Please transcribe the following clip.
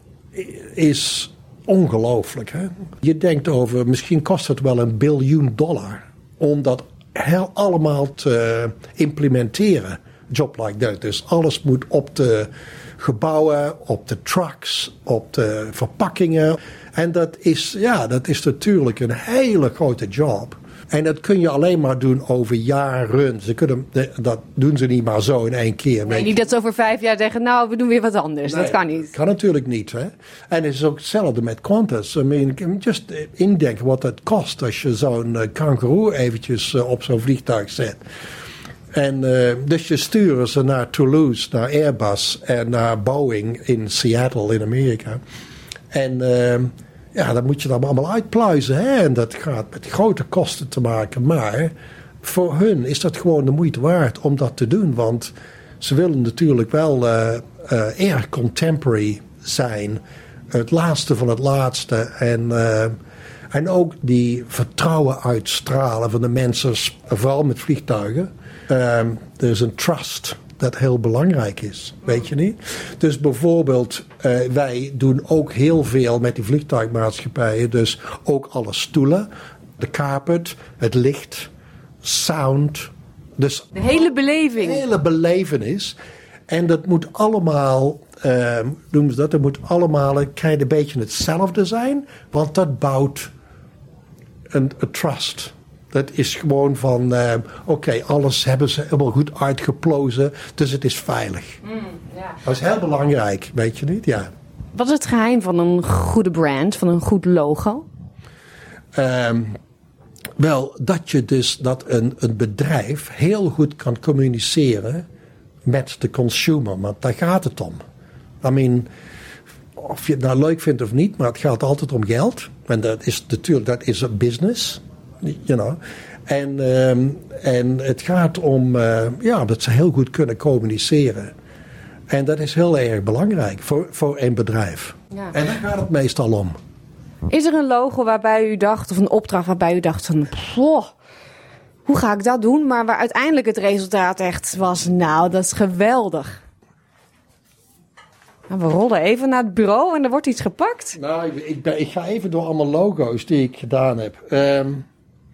is ongelooflijk. Hè? Je denkt over, misschien kost het wel een biljoen dollar om dat heel allemaal te implementeren. Job like that. Dus alles moet op de gebouwen, op de trucks, op de verpakkingen. En dat is, ja, dat is natuurlijk een hele grote job. En dat kun je alleen maar doen over jaren. Ze kunnen, dat doen ze niet maar zo in één keer. Nee, niet dat ze over vijf jaar zeggen, nou, we doen weer wat anders. dat kan niet. kan natuurlijk niet. Hè? En het is ook hetzelfde met Qantas. I mean, just indenken wat het kost als je zo'n uh, kangaroo eventjes uh, op zo'n vliegtuig zet. En uh, dus je sturen ze naar Toulouse, naar Airbus en naar Boeing in Seattle in Amerika. En ja, dan moet je dat allemaal uitpluizen. Hè? En dat gaat met grote kosten te maken. Maar voor hun is dat gewoon de moeite waard om dat te doen. Want ze willen natuurlijk wel uh, contemporary zijn. Het laatste van het laatste. En, uh, en ook die vertrouwen uitstralen van de mensen, vooral met vliegtuigen. er is een trust dat heel belangrijk is. Weet je niet? Dus bijvoorbeeld, uh, wij doen ook heel veel met die vliegtuigmaatschappijen. Dus ook alle stoelen, de carpet, het licht, sound. Dus de hele beleving. De hele belevenis. En dat moet allemaal, uh, noemen ze dat, dat moet allemaal een beetje hetzelfde zijn. Want dat bouwt een, een trust. Dat is gewoon van, uh, oké, alles hebben ze helemaal goed uitgeplozen, dus het is veilig. Mm, Dat is heel belangrijk, weet je niet? Ja. Wat is het geheim van een goede brand, van een goed logo? Um, wel, dat je dus dat een, een bedrijf heel goed kan communiceren met de consumer, want daar gaat het om. I mean, of je het nou leuk vindt of niet, maar het gaat altijd om geld. En dat is natuurlijk, dat is een business you know. En, ehm, en het gaat om uh, ja, dat ze heel goed kunnen communiceren. En dat is heel erg belangrijk voor, voor een bedrijf. Ja. En daar gaat het meestal om. Is er een logo waarbij u dacht, of een opdracht waarbij u dacht van... hoe ga ik dat doen? Maar waar uiteindelijk het resultaat echt was, nou, dat is geweldig. Nou, we rollen even naar het bureau en er wordt iets gepakt. Nou, ik, ik, ik ga even door allemaal logo's die ik gedaan heb. Um,